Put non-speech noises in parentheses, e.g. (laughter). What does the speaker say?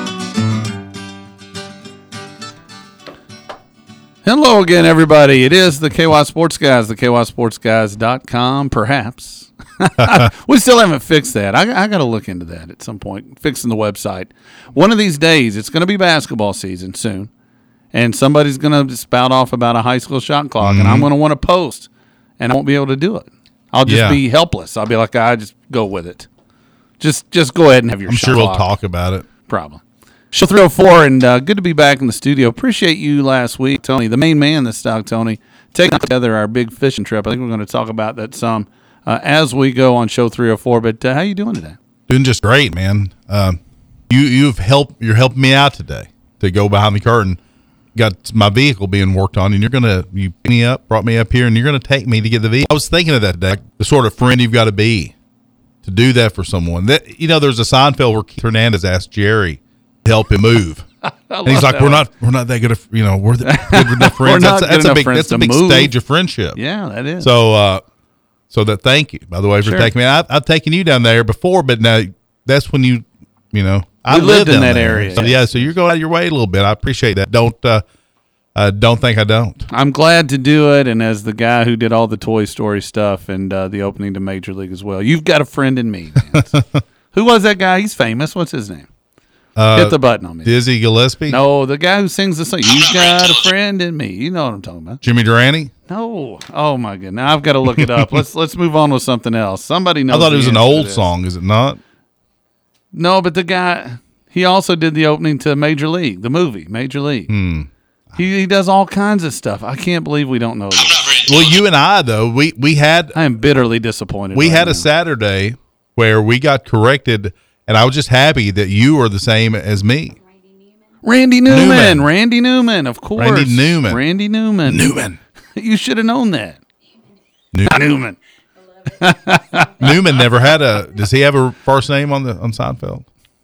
Hello again, everybody. It is the KY Sports Guys, the KYSportsGuys.com, perhaps. (laughs) we still haven't fixed that. I, I got to look into that at some point, fixing the website. One of these days, it's going to be basketball season soon, and somebody's going to spout off about a high school shot clock, and I'm Mm-hmm. going to want to post, and I won't be able to do it. I'll just Yeah. be helpless. I'll be like, I just go with it. Just just go ahead and have your I'm shot sure we'll clock talk about it. problem. Show 304, and uh, good to be back in the studio. Appreciate you last week, Tony, the main man this stock, Tony, taking together our big fishing trip. I think we're going to talk about that some uh, as we go on show 304. But uh, how you doing today? Doing just great, man. Um, you you've helped you're helping me out today to go behind the curtain. Got my vehicle being worked on, and you're gonna you pick me up, brought me up here, and you're gonna take me to get the vehicle. I was thinking of that today, like the sort of friend you've got to be to do that for someone. That you know, there's a Seinfeld where Keith Hernandez asked Jerry to help (laughs) him move. And he's like, "We're not, we're not that good of, you know, we're the, (laughs) good enough friends. not that's good that's a enough big, friends that's to a big move. stage of friendship. Yeah, that is. So, uh, so that thank you, by the way, for Sure. taking me. I, I've taken you down there before, but now that's when you, you know, I We lived live in down that there. area, So, yeah. yeah. so you're going out of your way a little bit. I appreciate that. Don't, uh, uh, don't think I don't. I'm glad to do it. And as the guy who did all the Toy Story stuff and uh, the opening to Major League as well, you've got a friend in me. man. (laughs) who was that guy? He's famous. What's his name? Hit the button on me. Dizzy Gillespie, no, the guy who sings the song. You've got a friend in me. You know what I'm talking about. Jimmy Durante. No. Oh my goodness. Now I've got to look it (laughs) up. let's let's move on with something else. Somebody knows. I thought it the was an answer to old this. song, is it not? No, but the guy he also did the opening to Major League, the movie Major League. Hmm. He, he does all kinds of stuff. I can't believe we don't know. This. Well, you and I though, we we had I am bitterly disappointed. we right had now. a Saturday where we got corrected, and I was just happy that you are the same as me. Randy Newman, Newman. Randy Newman, of course. Randy Newman. Randy Newman. Newman. (laughs) You should have known that. New- Newman. Newman never had a. Does he have a first name on the on Seinfeld?